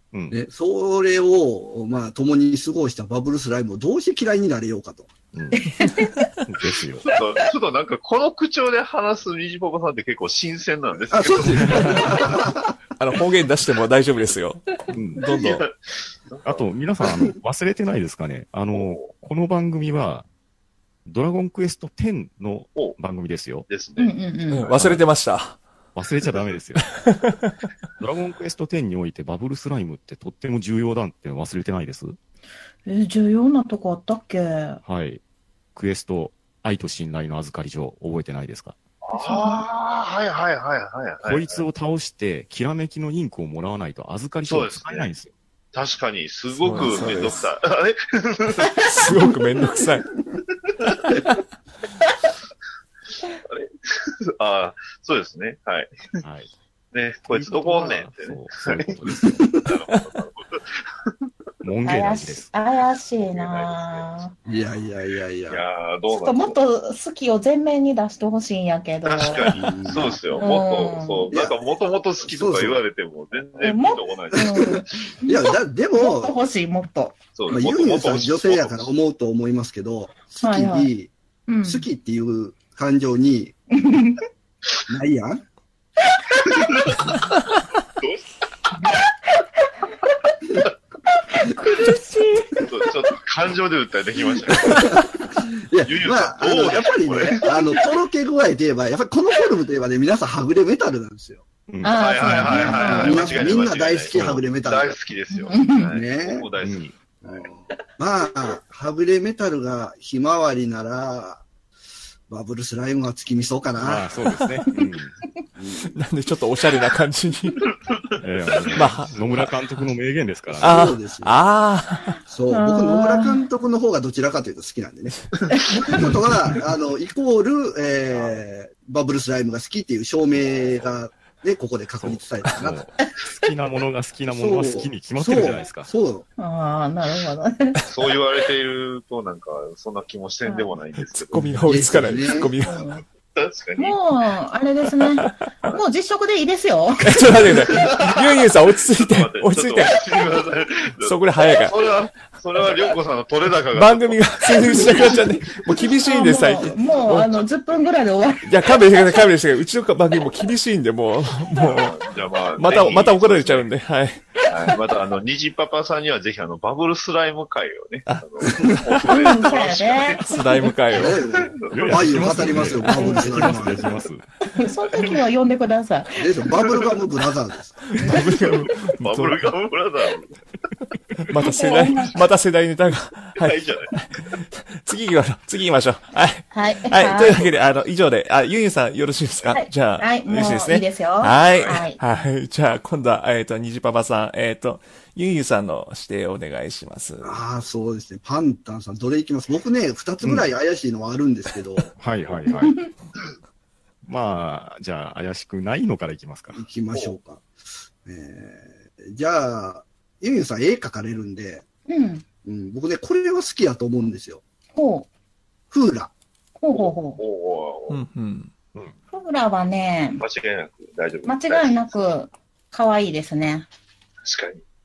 うんね、それを、まあ、共に過ごしたバブルスライムをどうして嫌いになれようかと。うんですよ。ちょっと、ちょっとなんか、この口調で話す虹パパさんって結構新鮮なんですけど。あ、そうですよ ね。あの、方言出しても大丈夫ですよ。うんどんどん。あと、皆さん、あの、忘れてないですかねあの、この番組は、ドラゴンクエスト10の番組ですよ。ですう。うんね。うんううんん。忘れてました。忘れちゃダ メですよ。ドラゴンクエスト10においてバブルスライムってとっても重要だって忘れてないです。え。重要なとこあったっけあはい。クエスト、愛と信頼の預かり状、覚えてないですか、ああ、はいはいはいはいはい。こいつを倒して、きらめきのインクをもらわないと預かりそ状うですね使えないんですよ。確かに、すごくそうめんでどくすさい。 あれすごくめんどくさい。ああ、そうですね。はい。はい。ね、 こいつどこおんねんってそね。う、 そういうことですよ。 門限な怪しでしす。怪しいなぁいやいやいやいいや。やー、ちどょっうとなもんっだろうと好きを前面に出してほしいんやけど。確かに、そうですよ。もっと、そうう、んなんかもともと好きとか言われても、全然見たことない。うんいや、だでもっとも、欲しい、もっと。そう、まあ、もユとンユもンとさん女性やからそう思うと思いますけど、好きはいに、はいうん好きっていう感情に、ないやん苦しい。ちょっと感情で訴えてきましたけど。いやユンユ、ンまさあ、んあの、どうやっぱりこれね、あの、とろけ具合で言えば、やっぱりこのフォルムといえばね、皆さんはぐれメタルなんですよ。うんあはいはいはいはい。皆間違さんいないみんな大好き間違いないはぐれメタ大ル好。きですよ。ねね僕も大好き。まあ、はぐれメタルがひまわりなら、バブルスライムは月見そうかあなあ、。そうですね。 うんなんでちょっとおしゃれな感じに。ええまあ野村監督の名言ですからね。あそうですよあそう、僕、あー野村監督の方がどちらかというと好 きなんでね。ということは、あの、イコール、えー、バブルスライムが好きっていう証明が、ね、ここで確立されたかもうなと。好きなものが好きなものは好きに決まってるじゃないですか。そう。そうああ、なるほど。そう言われていると、なんか、そんな気もせんでもないんですツけッコど。ミが追いつかない。でツすねッコミが。うん確かに。もう、あれですね。もう実食でいいですよ。えちょっと待ってください。ユンユンさん、落ち着いてちょっと、落ち着いて。ちょっと落ち着いてくださそこで早いい。かそれは、それは、りょうこさんの取れ高ら。が。番組が成立しなくなっちゃうね。もう厳しいんです、最もう、近。もうあの、10分ぐらいで終わいや、勘弁してください、勘弁してください。うちの番組も厳しいんで、 もう、もう、じゃあまあ、まぜた、ひまた怒られちゃうんで、はい。はいまた、あの、虹パパさんにはぜひ、あの、バブルスライム会をね。あのる。うん、そうやね。スライム会を。愛を語りますよ、バブルスライム いやしますよその時は呼んでください。でしょバブルガムブラザーです。バブ ルバブルガムブラザーまた世代、また世代ネタが。ははい、いいい。じゃない。次行きましょう。次行きましょう。はい。はい。はい。というわけで、あの、以上で、あ、ゆうゆうさんよろしいですか、はいじゃあ、はいよろしいですね。もういいですよはい。はいはい。じゃあ、今度は、えっ、と、にじパパさん、えっ、と、ゆうゆうさんの指定をお願いします。ああ、そうですね。パンタンさん、どれいきます僕ね、二つぐらい怪しいのはあるんですけど、はいはい はい。まあ、じゃあ、怪しくないのからいきますか。行きましょうか。えー、じゃあ、ユンユンさん、絵描かれるんで、うん。うん、僕ね、これは好きだと思うんですよ。ほう。フーラ。ほうほうほおうおん、うん。う。フーラはねー、間違いなく大丈夫。間違いなく可愛いですね。確かに。